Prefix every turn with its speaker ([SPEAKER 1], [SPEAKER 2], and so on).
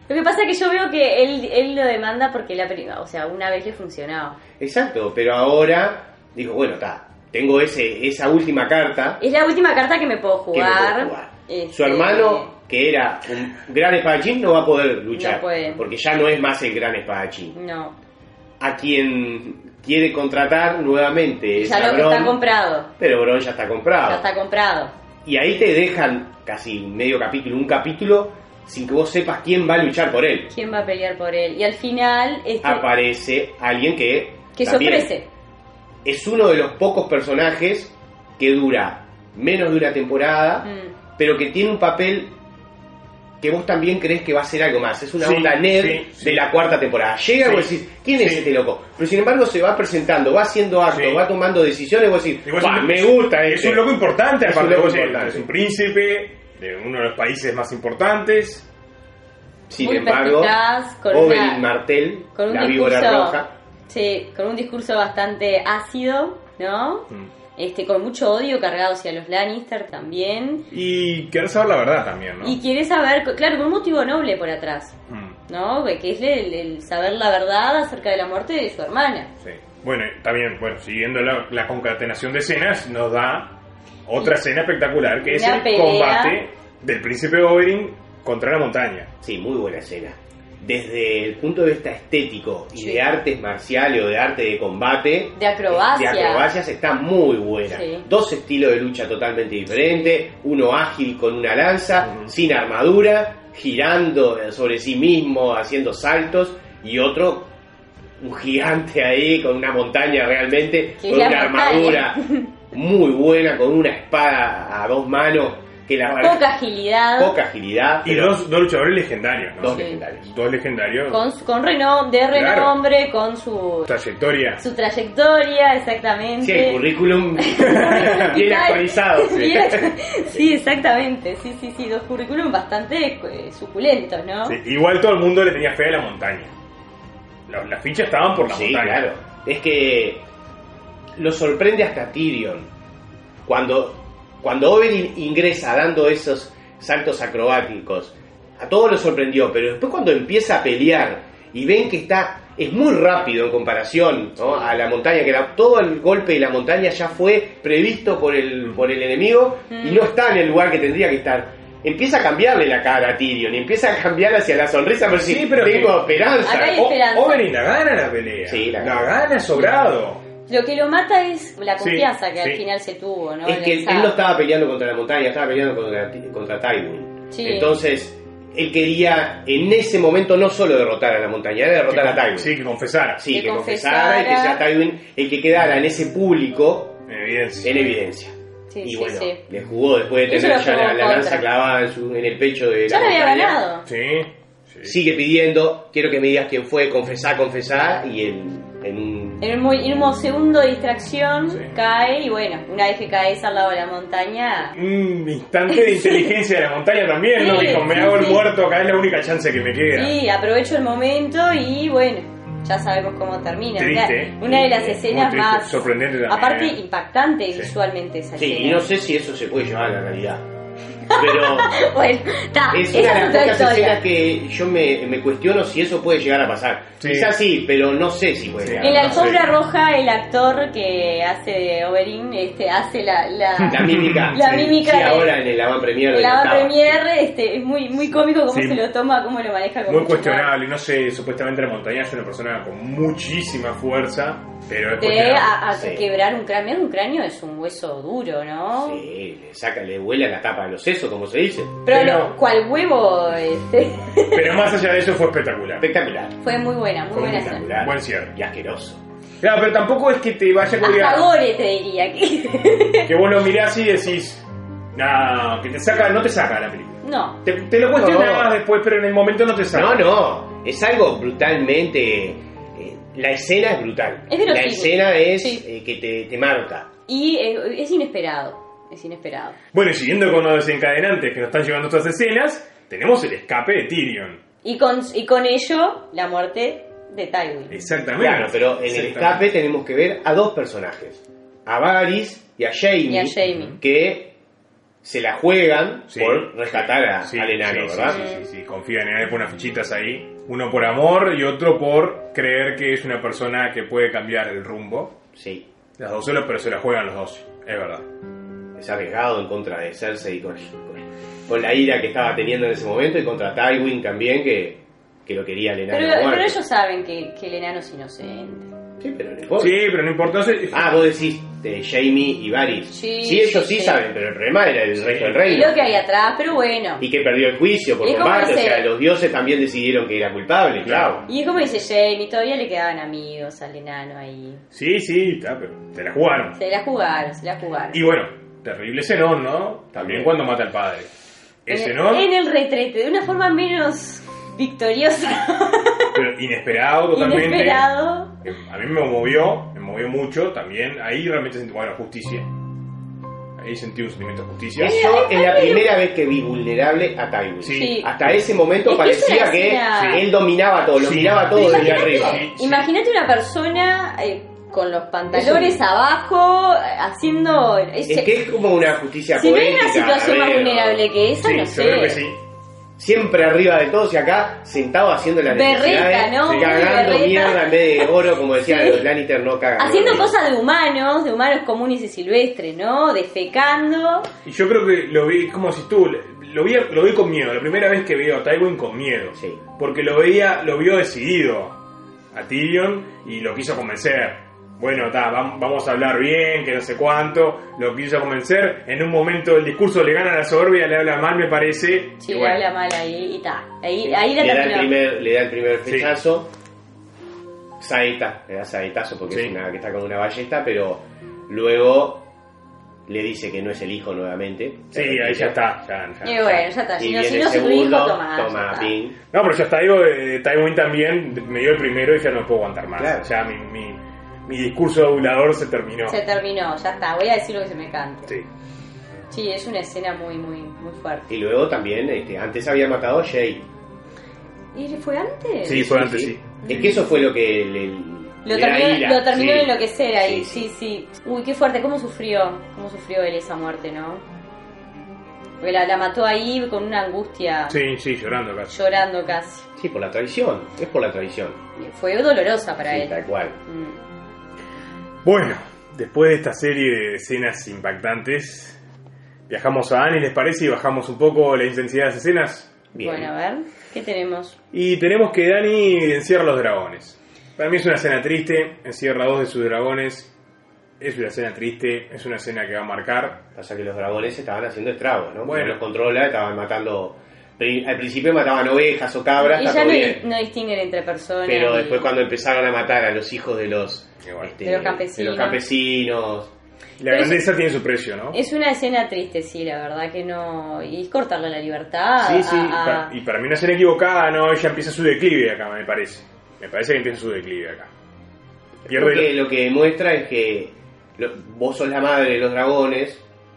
[SPEAKER 1] Lo que pasa es que yo veo que él, él lo demanda porque la prima, o sea, una vez le funcionaba.
[SPEAKER 2] Exacto, pero ahora dijo, bueno, está, tengo ese, esa última carta
[SPEAKER 1] Es la última carta que me puedo
[SPEAKER 2] que me
[SPEAKER 1] jugar.
[SPEAKER 2] puedo jugar.
[SPEAKER 1] Este,
[SPEAKER 2] Su hermano, que era un gran espadachín, no va a poder luchar,
[SPEAKER 1] No puede.
[SPEAKER 2] porque ya no es más el gran espadachín.
[SPEAKER 1] No.
[SPEAKER 2] A quien quiere contratar nuevamente es
[SPEAKER 1] Ya
[SPEAKER 2] a
[SPEAKER 1] lo que está
[SPEAKER 2] Bronn,
[SPEAKER 1] comprado.
[SPEAKER 2] pero Bron ya está comprado.
[SPEAKER 1] Ya está comprado.
[SPEAKER 2] Y ahí te dejan casi medio capítulo, un capítulo, sin que vos sepas quién va a luchar por él.
[SPEAKER 1] ¿Quién va a pelear por él? Y al final, este,
[SPEAKER 2] Ah, Aparece alguien que...
[SPEAKER 1] que se
[SPEAKER 2] también
[SPEAKER 1] ofrece.
[SPEAKER 2] Es uno de los pocos personajes que dura menos de una temporada,
[SPEAKER 1] Mm.
[SPEAKER 2] pero que tiene un papel que vos también crees que va a ser algo más. Es una
[SPEAKER 3] Sí,
[SPEAKER 2] onda nerd
[SPEAKER 3] sí, sí.
[SPEAKER 2] de la cuarta temporada. Llega y vos
[SPEAKER 3] Sí.
[SPEAKER 2] decís, ¿quién es
[SPEAKER 3] Sí.
[SPEAKER 2] este loco? Pero sin embargo se va presentando, va haciendo actos,
[SPEAKER 3] Sí.
[SPEAKER 2] va tomando decisiones, vos decís,
[SPEAKER 3] Y vos
[SPEAKER 2] "Buah,
[SPEAKER 3] decís,
[SPEAKER 2] me gusta
[SPEAKER 3] Es
[SPEAKER 2] este".
[SPEAKER 3] un loco importante,
[SPEAKER 2] Es
[SPEAKER 3] aparte.
[SPEAKER 2] un loco
[SPEAKER 3] vos decís,
[SPEAKER 2] importante.
[SPEAKER 3] Es un príncipe de uno de los países más importantes.
[SPEAKER 2] Sin
[SPEAKER 1] Muy
[SPEAKER 2] embargo,
[SPEAKER 1] perspicaz, con
[SPEAKER 2] Oberyn
[SPEAKER 1] una-
[SPEAKER 2] Martell,
[SPEAKER 1] con un
[SPEAKER 2] la víbora
[SPEAKER 1] discurso
[SPEAKER 2] roja,
[SPEAKER 1] sí, con un discurso bastante ácido no
[SPEAKER 2] Mm.
[SPEAKER 1] este con mucho odio cargado hacia los Lannister también
[SPEAKER 3] Y querer saber la verdad también, ¿no?
[SPEAKER 1] y quiere saber co- claro con un motivo noble por atrás
[SPEAKER 3] Mm,
[SPEAKER 1] no que es el, el saber la verdad acerca de la muerte de su hermana
[SPEAKER 3] sí. Bueno, y también, bueno, siguiendo la, la concatenación de escenas, nos da otra escena espectacular que es
[SPEAKER 1] Una
[SPEAKER 3] el
[SPEAKER 1] pelea.
[SPEAKER 3] combate del príncipe Oberyn contra la montaña.
[SPEAKER 2] Sí, muy buena escena. Desde el punto de vista estético y
[SPEAKER 1] Sí.
[SPEAKER 2] de artes marciales o de arte de combate,
[SPEAKER 1] De acrobacia.
[SPEAKER 2] de acrobacias está muy buena.
[SPEAKER 1] Sí.
[SPEAKER 2] Dos estilos de lucha totalmente diferentes, uno ágil con una lanza,
[SPEAKER 3] Ujú.
[SPEAKER 2] sin armadura, girando sobre sí mismo, haciendo saltos, y otro, un gigante ahí con una montaña realmente,
[SPEAKER 1] Que
[SPEAKER 2] con
[SPEAKER 1] es la
[SPEAKER 2] una
[SPEAKER 1] montaña.
[SPEAKER 2] armadura muy buena, con una espada a dos manos, que la
[SPEAKER 1] Poca agilidad.
[SPEAKER 2] poca agilidad.
[SPEAKER 3] Y
[SPEAKER 2] Ah, pero
[SPEAKER 3] dos, dos luchadores legendarios, ¿no?
[SPEAKER 2] dos
[SPEAKER 1] Sí.
[SPEAKER 2] legendarios.
[SPEAKER 3] Dos legendarios.
[SPEAKER 1] Con, su- con renom- de
[SPEAKER 3] Claro.
[SPEAKER 1] renombre, con su,
[SPEAKER 3] Trayectoria.
[SPEAKER 1] su trayectoria, exactamente.
[SPEAKER 2] Sí, el currículum bien
[SPEAKER 1] Vital.
[SPEAKER 2] actualizado. sí.
[SPEAKER 1] Bien. Sí, exactamente. Sí, sí, sí. Dos currículum bastante eh, suculentos, ¿no?
[SPEAKER 3] Sí, Igual todo el mundo le tenía fe a la montaña. Los- las fichas estaban por la
[SPEAKER 2] Sí,
[SPEAKER 3] montaña.
[SPEAKER 2] claro. Es que lo sorprende hasta Tyrion. Cuando, cuando Oberyn ingresa dando esos saltos acrobáticos, a todos lo sorprendió, pero después cuando empieza a pelear y ven que está, es muy rápido en comparación ¿no? a la montaña, que la- todo el golpe de la montaña ya fue previsto por el, por el enemigo y
[SPEAKER 1] Mm.
[SPEAKER 2] no está en el lugar que tendría que estar. Empieza a cambiarle la cara a Tyrion y empieza a cambiar hacia la sonrisa, pero
[SPEAKER 3] Sí,
[SPEAKER 2] sí,
[SPEAKER 3] pero
[SPEAKER 2] tengo
[SPEAKER 3] que-
[SPEAKER 2] esperanza.
[SPEAKER 1] Acá hay
[SPEAKER 3] O-
[SPEAKER 1] esperanza.
[SPEAKER 3] Oberyn la gana la pelea.
[SPEAKER 2] Sí, la
[SPEAKER 3] la
[SPEAKER 2] gana.
[SPEAKER 3] gana sobrado.
[SPEAKER 1] Lo que lo mata es la
[SPEAKER 3] Sí,
[SPEAKER 1] confianza que al
[SPEAKER 3] sí.
[SPEAKER 1] final se tuvo, ¿no?
[SPEAKER 2] Es
[SPEAKER 1] En
[SPEAKER 2] que
[SPEAKER 1] el
[SPEAKER 2] él
[SPEAKER 1] sábado.
[SPEAKER 2] no estaba peleando contra la montaña, estaba peleando contra, contra Tywin.
[SPEAKER 1] Sí.
[SPEAKER 2] Entonces, él quería en ese momento no solo derrotar a la montaña, era derrotar a Tywin.
[SPEAKER 3] Sí, que confesara.
[SPEAKER 2] Sí,
[SPEAKER 1] Que
[SPEAKER 2] que, confesara y que sea
[SPEAKER 1] confesara.
[SPEAKER 2] Tywin el que quedara en ese público
[SPEAKER 3] En evidencia.
[SPEAKER 2] en evidencia.
[SPEAKER 1] Sí,
[SPEAKER 2] y
[SPEAKER 1] sí,
[SPEAKER 2] bueno,
[SPEAKER 1] sí.
[SPEAKER 2] le jugó después de
[SPEAKER 1] Eso
[SPEAKER 2] tener
[SPEAKER 1] lo
[SPEAKER 2] ya
[SPEAKER 1] jugó
[SPEAKER 2] la, la
[SPEAKER 1] contra.
[SPEAKER 2] lanza clavada en, su- en el pecho de
[SPEAKER 1] Ya
[SPEAKER 2] la
[SPEAKER 1] lo había
[SPEAKER 2] montaña.
[SPEAKER 1] ganado.
[SPEAKER 3] Sí. sí.
[SPEAKER 2] Sigue pidiendo, quiero que me digas quién fue, confesar, confesar, y en, en un
[SPEAKER 1] En un, muy- en un segundo de distracción
[SPEAKER 3] Sí.
[SPEAKER 1] cae y bueno, una vez que caes al lado de la montaña,
[SPEAKER 3] Un Mm, instante de inteligencia de la montaña también, ¿no?
[SPEAKER 1] Sí,
[SPEAKER 3] Dijo, me
[SPEAKER 1] sí,
[SPEAKER 3] hago el
[SPEAKER 1] sí.
[SPEAKER 3] muerto, acá es la única chance que me queda.
[SPEAKER 1] sí, aprovecho el momento y bueno, ya sabemos cómo termina. Una-
[SPEAKER 3] Triste,
[SPEAKER 1] una de las
[SPEAKER 3] triste,
[SPEAKER 1] escenas
[SPEAKER 3] muy triste,
[SPEAKER 1] más...
[SPEAKER 3] sorprendente también,
[SPEAKER 1] Aparte,
[SPEAKER 3] eh.
[SPEAKER 1] impactante
[SPEAKER 3] Sí.
[SPEAKER 1] visualmente esa
[SPEAKER 2] Sí, y
[SPEAKER 1] escena.
[SPEAKER 2] no sé si eso se puede llevar a la realidad. Pero
[SPEAKER 1] Bueno, está,
[SPEAKER 2] Es
[SPEAKER 1] esa
[SPEAKER 2] una
[SPEAKER 1] es otra
[SPEAKER 2] de las pocas escenas
[SPEAKER 1] historia.
[SPEAKER 2] que yo me, me cuestiono si eso puede llegar a pasar.
[SPEAKER 3] Sí.
[SPEAKER 2] Quizás sí, pero no sé si puede
[SPEAKER 3] Sí.
[SPEAKER 2] llegar.
[SPEAKER 1] En la
[SPEAKER 3] No sé.
[SPEAKER 1] alfombra roja, el actor que hace de Oberyn este, hace la, la,
[SPEAKER 2] La mímica.
[SPEAKER 1] La
[SPEAKER 2] sí,
[SPEAKER 1] mímica
[SPEAKER 2] sí,
[SPEAKER 1] de-
[SPEAKER 2] ahora en el avant premier.
[SPEAKER 1] la premier, este, es muy, muy cómico cómo
[SPEAKER 3] Sí.
[SPEAKER 1] se lo toma, cómo lo maneja. con
[SPEAKER 3] Muy
[SPEAKER 1] mucho
[SPEAKER 3] cuestionable, no sé, supuestamente la montaña es una persona con muchísima fuerza, pero
[SPEAKER 1] humor.
[SPEAKER 3] es
[SPEAKER 1] De a,
[SPEAKER 3] cuestionable.
[SPEAKER 1] a
[SPEAKER 2] Sí.
[SPEAKER 1] quebrar un cráneo, un cráneo es un hueso duro, ¿no?
[SPEAKER 2] Sí, le saca, le huele a la tapa de los sesos, como se dice.
[SPEAKER 1] Pero,
[SPEAKER 3] Pero-
[SPEAKER 1] lo- cual huevo, este,
[SPEAKER 3] Pero más allá de eso fue espectacular.
[SPEAKER 2] Espectacular.
[SPEAKER 1] fue muy buena, muy
[SPEAKER 3] Fue
[SPEAKER 1] buena. escena.
[SPEAKER 2] Espectacular.
[SPEAKER 3] Buen cierre.
[SPEAKER 2] Y asqueroso.
[SPEAKER 3] Claro, pero tampoco es que te vaya
[SPEAKER 1] Hasta
[SPEAKER 3] a colgar.
[SPEAKER 1] gore te diría que...
[SPEAKER 3] Que vos lo mirás y decís, no, que te saca, no te saca la película.
[SPEAKER 1] no.
[SPEAKER 3] Te, te lo cuestionabas
[SPEAKER 2] No.
[SPEAKER 3] después, pero en el momento no te saca.
[SPEAKER 2] No, no. Es algo brutalmente. eh, La escena es brutal.
[SPEAKER 1] Es
[SPEAKER 2] la
[SPEAKER 1] verosímil.
[SPEAKER 2] escena es
[SPEAKER 1] Sí.
[SPEAKER 2] eh, que te, te marca.
[SPEAKER 1] Y eh, es inesperado, es inesperado.
[SPEAKER 3] Bueno, y siguiendo con los desencadenantes que nos están llevando estas escenas, tenemos el escape de Tyrion.
[SPEAKER 1] Y con, y con ello, la muerte de Tywin.
[SPEAKER 3] Exactamente.
[SPEAKER 2] Claro, pero en el
[SPEAKER 3] Exactamente.
[SPEAKER 2] escape tenemos que ver a dos personajes, a Varys y a Jamie,
[SPEAKER 1] Y a Jaime.
[SPEAKER 2] que se la juegan
[SPEAKER 3] Sí.
[SPEAKER 2] por rescatar a,
[SPEAKER 3] Sí,
[SPEAKER 2] al enano,
[SPEAKER 3] sí,
[SPEAKER 2] ¿verdad?
[SPEAKER 3] Sí, sí, sí, sí. confían en él, pone unas fichitas ahí. Uno por amor y otro por creer que es una persona que puede cambiar el rumbo.
[SPEAKER 2] Sí.
[SPEAKER 3] Las dos solas, pero se la juegan los dos. Es verdad.
[SPEAKER 2] es arriesgado en contra de Cersei con, con, con la ira que estaba teniendo en ese momento y contra Tywin también, que, que lo quería el enano
[SPEAKER 1] Pero,
[SPEAKER 2] muerto.
[SPEAKER 1] pero ellos saben que, que el enano es inocente.
[SPEAKER 2] Sí, pero no importa.
[SPEAKER 3] Sí, pero no importa. se-
[SPEAKER 2] Ah, vos decís eh, Jamie y Varys.
[SPEAKER 1] Sí,
[SPEAKER 2] ellos
[SPEAKER 1] sí,
[SPEAKER 2] sí,
[SPEAKER 1] sí.
[SPEAKER 2] saben, pero el problema era el resto del
[SPEAKER 1] Y
[SPEAKER 2] reino.
[SPEAKER 1] lo que hay atrás, pero bueno.
[SPEAKER 2] Y que perdió el juicio por
[SPEAKER 1] Y como
[SPEAKER 2] combate, o
[SPEAKER 1] dice-
[SPEAKER 2] sea, los dioses también decidieron que era culpable, claro.
[SPEAKER 1] Y es como dice Jamie, todavía le quedaban amigos al enano ahí.
[SPEAKER 3] Sí, sí, está, pero se la jugaron.
[SPEAKER 1] Se la jugaron, se la jugaron.
[SPEAKER 3] Y bueno, terrible Zenón, ¿no? También cuando mata al padre. El
[SPEAKER 1] en,
[SPEAKER 3] Zenón,
[SPEAKER 1] Eh, en el retrete, de una forma menos victoriosa,
[SPEAKER 3] pero inesperado totalmente.
[SPEAKER 1] inesperado.
[SPEAKER 3] Eh, A mí me movió, me movió mucho también. Ahí realmente sentí, bueno, justicia. Ahí sentí un sentimiento de justicia.
[SPEAKER 1] Eh,
[SPEAKER 2] Eso es la primera vez que vi vulnerable a Tywin.
[SPEAKER 3] Sí.
[SPEAKER 1] Sí.
[SPEAKER 2] Hasta ese momento
[SPEAKER 1] Es que es
[SPEAKER 2] parecía
[SPEAKER 1] una
[SPEAKER 2] que
[SPEAKER 1] escena-
[SPEAKER 2] él dominaba todo, lo
[SPEAKER 3] Sí.
[SPEAKER 2] miraba todo desde arriba.
[SPEAKER 3] Sí, sí.
[SPEAKER 1] Imagínate una persona eh, con los pantalones abajo, eh, haciendo...
[SPEAKER 2] Es que es como una justicia
[SPEAKER 1] si no hay
[SPEAKER 2] poética.
[SPEAKER 1] una situación
[SPEAKER 2] a
[SPEAKER 1] más
[SPEAKER 2] ver,
[SPEAKER 1] vulnerable que esa,
[SPEAKER 3] Sí,
[SPEAKER 1] no
[SPEAKER 3] yo creo que
[SPEAKER 1] sé.
[SPEAKER 3] sí.
[SPEAKER 2] siempre arriba de todos y acá sentado haciendo las
[SPEAKER 1] Berreta,
[SPEAKER 2] necesidades,
[SPEAKER 1] ¿no? Muy
[SPEAKER 2] cagando
[SPEAKER 1] berreta.
[SPEAKER 2] mierda en vez de oro, como decía
[SPEAKER 1] Sí.
[SPEAKER 2] los Lannister, no cagan.
[SPEAKER 1] Haciendo
[SPEAKER 2] oro.
[SPEAKER 1] cosas de humanos, de humanos comunes y silvestres, ¿no? Defecando.
[SPEAKER 3] Y yo creo que lo vi como si tú. Lo vi, lo vi con miedo. La primera vez que veo a Tywin con miedo.
[SPEAKER 2] Sí.
[SPEAKER 3] Porque lo veía, lo vio decidido a Tyrion y lo quiso convencer. Bueno, ta, vam- vamos a hablar bien, que no sé cuánto. Lo quiso convencer. En un momento el discurso le gana la soberbia, le habla mal, me parece.
[SPEAKER 1] Sí,
[SPEAKER 3] Y bueno,
[SPEAKER 1] habla mal ahí y ta. Ahí, ahí la
[SPEAKER 2] le, da el
[SPEAKER 1] terminó.
[SPEAKER 2] primer, le da el primer
[SPEAKER 3] Sí.
[SPEAKER 2] flechazo. Saeta, le da saetazo porque
[SPEAKER 3] Sí.
[SPEAKER 2] es una que está con una ballesta, pero luego le dice que no es el hijo nuevamente.
[SPEAKER 3] Sí, ahí ya está. ya- ya-
[SPEAKER 1] Y bueno, ya está.
[SPEAKER 2] Y
[SPEAKER 1] Si no,
[SPEAKER 2] viene
[SPEAKER 1] si
[SPEAKER 2] el
[SPEAKER 1] no se tu hijo,
[SPEAKER 2] segundo,
[SPEAKER 1] toma. ya
[SPEAKER 2] toma,
[SPEAKER 1] está.
[SPEAKER 2] ping.
[SPEAKER 3] No, pero ya está, digo, eh, Tywin también me dio el primero y ya no puedo aguantar más.
[SPEAKER 2] Claro.
[SPEAKER 3] Ya mi, mi, mi discurso adulador se terminó.
[SPEAKER 1] Se terminó, ya está. Voy a decir lo que se me cante.
[SPEAKER 3] Sí.
[SPEAKER 1] Sí, es una escena muy, muy, muy fuerte.
[SPEAKER 2] Y luego también, este, antes había matado a Jay.
[SPEAKER 1] ¿Y fue antes?
[SPEAKER 3] Sí, fue antes, sí.
[SPEAKER 2] Es que eso fue lo que le,
[SPEAKER 1] Lo
[SPEAKER 2] le da
[SPEAKER 1] terminó,
[SPEAKER 2] ira,
[SPEAKER 1] lo terminó
[SPEAKER 2] sí.
[SPEAKER 1] de enloquecer ahí, sí,
[SPEAKER 2] Sí,
[SPEAKER 1] sí. Uy, qué fuerte, cómo sufrió, cómo sufrió él esa muerte, ¿no? Porque la, la mató ahí con una angustia,
[SPEAKER 3] Sí, sí, llorando casi.
[SPEAKER 1] llorando casi.
[SPEAKER 2] Sí, por la traición. Es por la traición.
[SPEAKER 1] Y Fue dolorosa para
[SPEAKER 2] Sí,
[SPEAKER 1] él.
[SPEAKER 2] tal cual.
[SPEAKER 1] Mm.
[SPEAKER 3] Bueno, después de esta serie de escenas impactantes, viajamos a Annie, ¿les parece? Y bajamos un poco la intensidad de las escenas.
[SPEAKER 2] Bien.
[SPEAKER 1] Bueno, a ver, ¿qué tenemos?
[SPEAKER 3] Y tenemos que Dani encierra los dragones. Para mí es una escena triste, encierra dos de sus dragones. Es una escena triste, es una escena que va a marcar.
[SPEAKER 2] Pasa que los dragones estaban haciendo estragos, ¿no?
[SPEAKER 3] Bueno.
[SPEAKER 2] Bueno, los controla, estaban matando. pri- Al principio mataban ovejas o cabras,
[SPEAKER 1] y
[SPEAKER 2] está
[SPEAKER 1] ya
[SPEAKER 2] todo
[SPEAKER 1] no,
[SPEAKER 2] bien.
[SPEAKER 1] no distinguen entre personas.
[SPEAKER 2] Pero
[SPEAKER 1] y-
[SPEAKER 2] después cuando empezaron a matar a los hijos de los,
[SPEAKER 3] Y bueno.
[SPEAKER 2] este,
[SPEAKER 1] De los campesinos.
[SPEAKER 2] de los campesinos,
[SPEAKER 3] La
[SPEAKER 1] Pero es-
[SPEAKER 3] grandeza tiene su precio, ¿no?
[SPEAKER 1] Es una escena triste, sí, la verdad que no... Y es cortarle la libertad.
[SPEAKER 3] Sí, sí, y
[SPEAKER 1] a- a-
[SPEAKER 3] pa- y para mí una escena equivocada, no, ella empieza su declive acá, me parece. Me parece que empieza su declive acá.
[SPEAKER 2] Creo que
[SPEAKER 3] Pierde
[SPEAKER 2] lo que demuestra es que lo- vos sos la madre de los dragones,